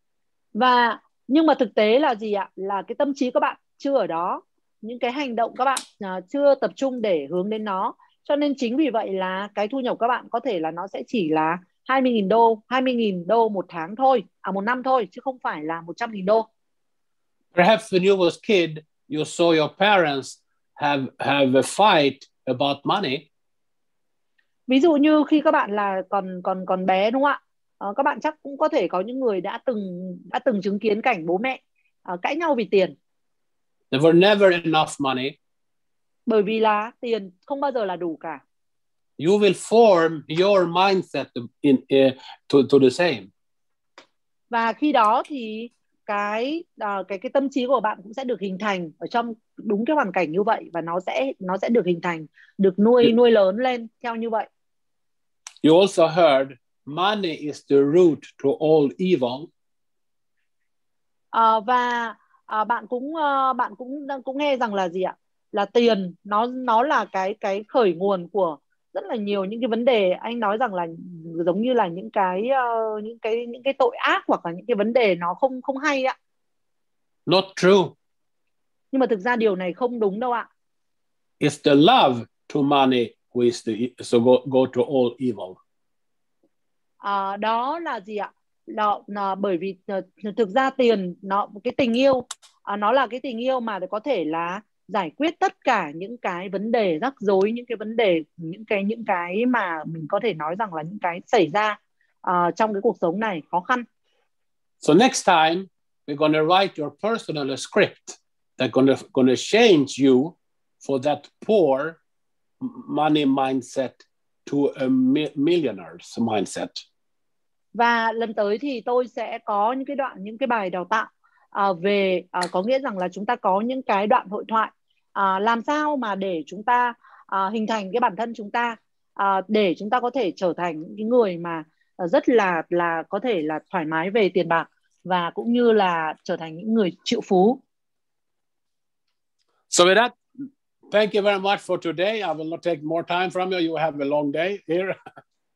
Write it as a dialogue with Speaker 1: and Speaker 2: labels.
Speaker 1: Và nhưng mà thực tế là gì ạ? Là cái tâm trí các bạn chưa ở đó, những cái hành động các bạn à, chưa tập trung để hướng đến nó. Cho nên chính vì vậy là cái thu nhập các bạn có thể là nó sẽ chỉ là 20.000 đô, 20.000 đô một tháng thôi, à một năm thôi chứ không phải là 100.000 đô.
Speaker 2: Perhaps when you was kid, you saw your parents have have a fight about money.
Speaker 1: Ví dụ như khi các bạn là còn còn còn bé đúng không ạ? Ờ, các bạn chắc cũng có thể có những người đã từng đã từng chứng kiến cảnh bố mẹ ờ, cãi nhau vì tiền,
Speaker 2: There were never enough money.
Speaker 1: bởi vì là tiền không bao giờ là đủ cả.
Speaker 2: You will form your mindset in uh, to, to the same.
Speaker 1: và khi đó thì cái à, cái cái tâm trí của bạn cũng sẽ được hình thành ở trong đúng cái hoàn cảnh như vậy và nó sẽ nó sẽ được hình thành được nuôi nuôi lớn lên theo như vậy
Speaker 2: You also heard money is the root to all evil.
Speaker 1: à, và à, bạn cũng à, bạn cũng cũng nghe rằng là gì ạ là tiền nó nó là cái cái khởi nguồn của rất là nhiều những cái vấn đề anh nói rằng là giống như là những cái ờ, những cái những cái tội ác hoặc là những cái vấn đề nó không không hay ạ
Speaker 2: Not true.
Speaker 1: nhưng mà thực ra điều này không đúng đâu ạ
Speaker 2: It's the love to money who is the so go, go to all evil.
Speaker 1: À, đó là gì ạ? Đó, là bởi vì ờ, thực ra tiền nó cái tình yêu à, nó là cái tình yêu mà để có thể là giải quyết tất cả những cái vấn đề rắc rối những cái vấn đề những cái những cái mà mình có thể nói rằng là những cái xảy ra uh, trong cái cuộc sống này khó khăn
Speaker 2: So next time we're going to write your personal script that's going to going to change you for that poor money mindset to a millionaire's mindset
Speaker 1: và lần tới thì tôi sẽ có những cái đoạn những cái bài đào tạo à, về à, có nghĩa rằng là chúng ta có những cái đoạn hội thoại à, làm sao mà để chúng ta à, hình thành cái bản thân chúng ta à, để chúng ta có thể trở thành những cái người mà à, rất là là có thể là thoải mái về tiền bạc và cũng như là trở thành những người triệu phú
Speaker 2: So with that, thank you very much for today. I will not take more time from you. You have a long day here.